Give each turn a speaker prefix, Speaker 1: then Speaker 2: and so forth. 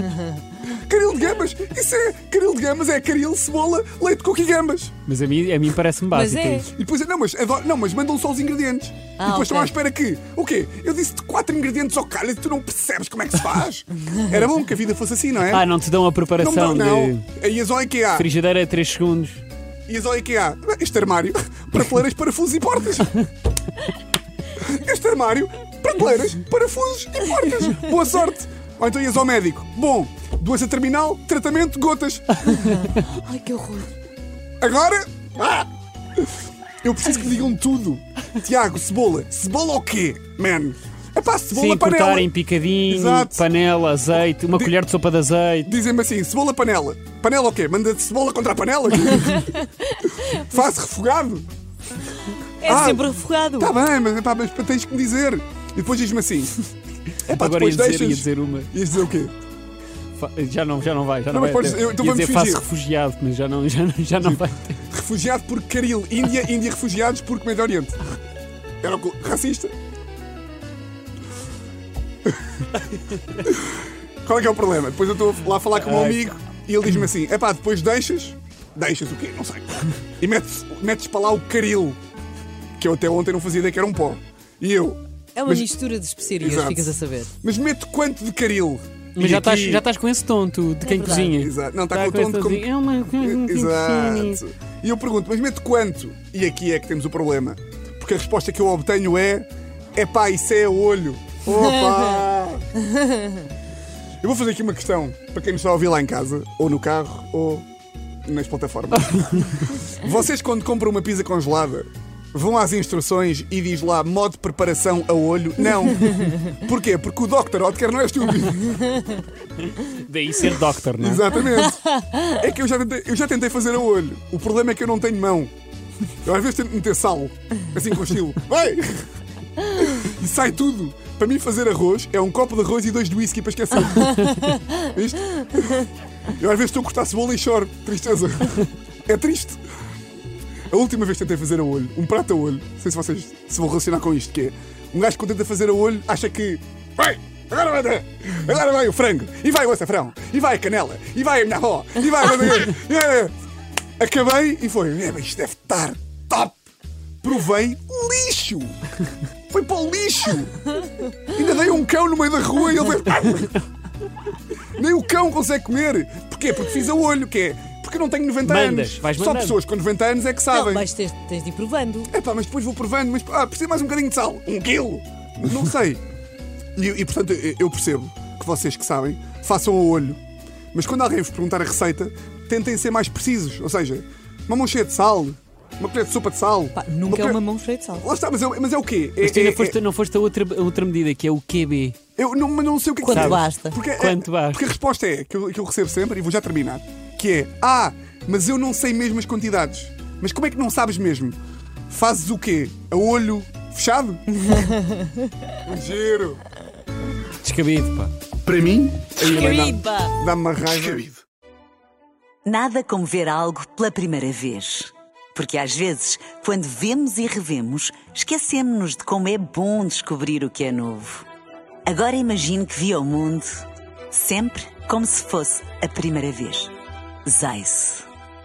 Speaker 1: caril de gambas, isso é caril de gambas, é caril, cebola, leite, coco e gambas.
Speaker 2: Mas a mim, a mim parece-me
Speaker 3: Mas
Speaker 2: básico
Speaker 3: é.
Speaker 2: isso.
Speaker 1: E depois, não, mas, adoro- não, mas mandam só os ingredientes. e
Speaker 3: Ah,
Speaker 1: depois estão à
Speaker 3: ok.
Speaker 1: espera que, o quê? Eu disse-te quatro ingredientes ao calho e tu não percebes como é que se faz. Era bom que a vida fosse assim, não é?
Speaker 2: Ah, não te dão a
Speaker 1: não me dão,
Speaker 2: preparação
Speaker 1: não.
Speaker 2: de
Speaker 1: Ias ao IKEA.
Speaker 2: frigideira a 3 segundos.
Speaker 1: Ias ao IKEA. Este armário, prateleiras, parafusos e portas. Este armário, prateleiras, parafusos e portas. Boa sorte. Ou então ias ao médico. Bom, doença terminal, tratamento, gotas.
Speaker 3: Ai, que horror.
Speaker 1: Agora. Ah! Eu preciso que me digam tudo. Tiago, cebola. Cebola o quê, man? É pá, cebola
Speaker 2: Sim,
Speaker 1: panela.
Speaker 2: cortarem picadinho,
Speaker 1: Exato.
Speaker 2: panela, azeite, uma colher de sopa de azeite.
Speaker 1: Dizem-me assim, cebola panela. Panela o quê? Manda cebola contra a panela? Faço refogado?
Speaker 3: É
Speaker 1: Ah,
Speaker 3: sempre refogado.
Speaker 1: Tá bem, mas, epá, mas tens que me dizer. E depois diz-me assim. É pá,
Speaker 2: Agora
Speaker 1: depois
Speaker 2: ia dizer,
Speaker 1: deixas.
Speaker 2: ia dizer uma.
Speaker 1: Ias dizer o quê?
Speaker 2: Fa- Já não, já não vai, já não,
Speaker 1: Não, mas
Speaker 2: vai.
Speaker 1: podes-
Speaker 2: ter.
Speaker 1: eu- então
Speaker 2: ia
Speaker 1: vamos
Speaker 2: dizer faço
Speaker 1: fingir. Tipo,
Speaker 2: refugiado, mas já não, já não, já não vai. ter.
Speaker 1: Refugiado por Caril. Índia, Índia refugiados por Médio Oriente. Era o que- racista. Qual é que é o problema? Depois eu estou lá a falar com o meu
Speaker 2: Ai,
Speaker 1: amigo e ele diz-me assim: é pá, depois deixas. Deixas o quê? Não sei. E metes, metes para lá o Caril, que eu até ontem não fazia ideia que era um pó. E eu,
Speaker 3: É uma
Speaker 1: Mas-
Speaker 3: mistura de especiarias,
Speaker 1: Exato.
Speaker 3: ficas a saber.
Speaker 1: mas meto quanto de Caril?
Speaker 2: Mas
Speaker 1: E
Speaker 2: já estás,
Speaker 1: aqui-
Speaker 2: já estás com esse tom, tu, de quem
Speaker 3: verdade.
Speaker 2: cozinha.
Speaker 1: Exato. Não, É está
Speaker 2: Tá
Speaker 1: com o tom de como-
Speaker 2: esse É uma coisa muito
Speaker 1: Eh, Exato.
Speaker 2: interessante.
Speaker 1: E eu pergunto, mas mete quanto? E aqui é que temos o problema. Porque a resposta que eu obtenho é: é pá, isso é olho. Opa! eu vou fazer aqui uma questão para quem nos está a ouvir lá em casa, ou no carro, ou nas plataformas. Vocês, quando compram uma pizza congelada, Vão às instruções e diz lá modo de preparação a olho. Não. Porquê? Porque o Dr. Otker não é estúpido.
Speaker 2: Daí ser doctor, não é?
Speaker 1: Exatamente. É que eu já, tentei, eu já tentei fazer a olho. O problema é que eu não tenho mão. Eu às vezes tento meter sal, assim com estilo. Vai! E sai tudo. Para mim, fazer arroz é um copo de arroz e dois de whisky para esquecer. Viste? Eu às vezes estou a cortar cebola e choro. Tristeza. É triste. A última vez que tentei fazer a olho, um prato a olho, não sei se vocês se vão relacionar com isto, que é um gajo que tenta fazer a olho acha que vai, agora vai, agora vai o frango, e vai o açafrão, e vai a canela, e vai a minha avó, e vai a Acabei e foi, "É, bem, isto deve estar top! Provei lixo! Foi para o lixo! Ainda dei a um cão no meio da rua e ele veio. Nem o cão consegue comer! Porquê? Porque fiz a olho, que é. Porque eu não tenho 90
Speaker 2: Mandas,
Speaker 1: anos.
Speaker 2: vais
Speaker 1: Só
Speaker 2: mandando.
Speaker 1: pessoas com 90 anos é que
Speaker 3: Não,
Speaker 1: sabem.
Speaker 3: mas tens, tens de ir provando.
Speaker 1: Epá, mas depois vou provando, mas ah, precisa mais um bocadinho de sal. Um quilo? Não sei. E, e, portanto, eu- eu percebo que vocês que sabem, façam ao olho. Mas quando alguém vos perguntar a receita, tentem ser mais precisos. Ou seja, uma mão cheia de sal, uma colher de sopa de sal.
Speaker 3: Pá, nunca é
Speaker 1: colher-
Speaker 3: uma mão cheia de sal.
Speaker 1: Lá está, mas é, mas é o quê? É-
Speaker 2: Mas tu ainda
Speaker 1: é-
Speaker 2: foste,
Speaker 1: é-
Speaker 2: não foste a outra, a outra medida, que é o QB.
Speaker 1: eu não, mas não sei o que é que
Speaker 3: Quanto
Speaker 1: é.
Speaker 3: basta?
Speaker 1: Porque, é-
Speaker 2: Quanto basta?
Speaker 1: Porque a resposta é, que eu, que eu recebo sempre, e vou já terminar, que é, ah, mas eu não sei mesmo as quantidades. Mas como é que não sabes mesmo? Fazes o quê? A olho fechado? Giro.
Speaker 2: Descabido, pá.
Speaker 1: Para mim, aí vai dar-
Speaker 3: Querida!
Speaker 1: dá-me uma raiva.
Speaker 4: Nada como ver algo pela primeira vez. Porque às vezes, quando vemos e revemos, esquecemos-nos de como é bom descobrir o que é novo. Agora imagine que viu o mundo sempre como se fosse a primeira vez. Zais.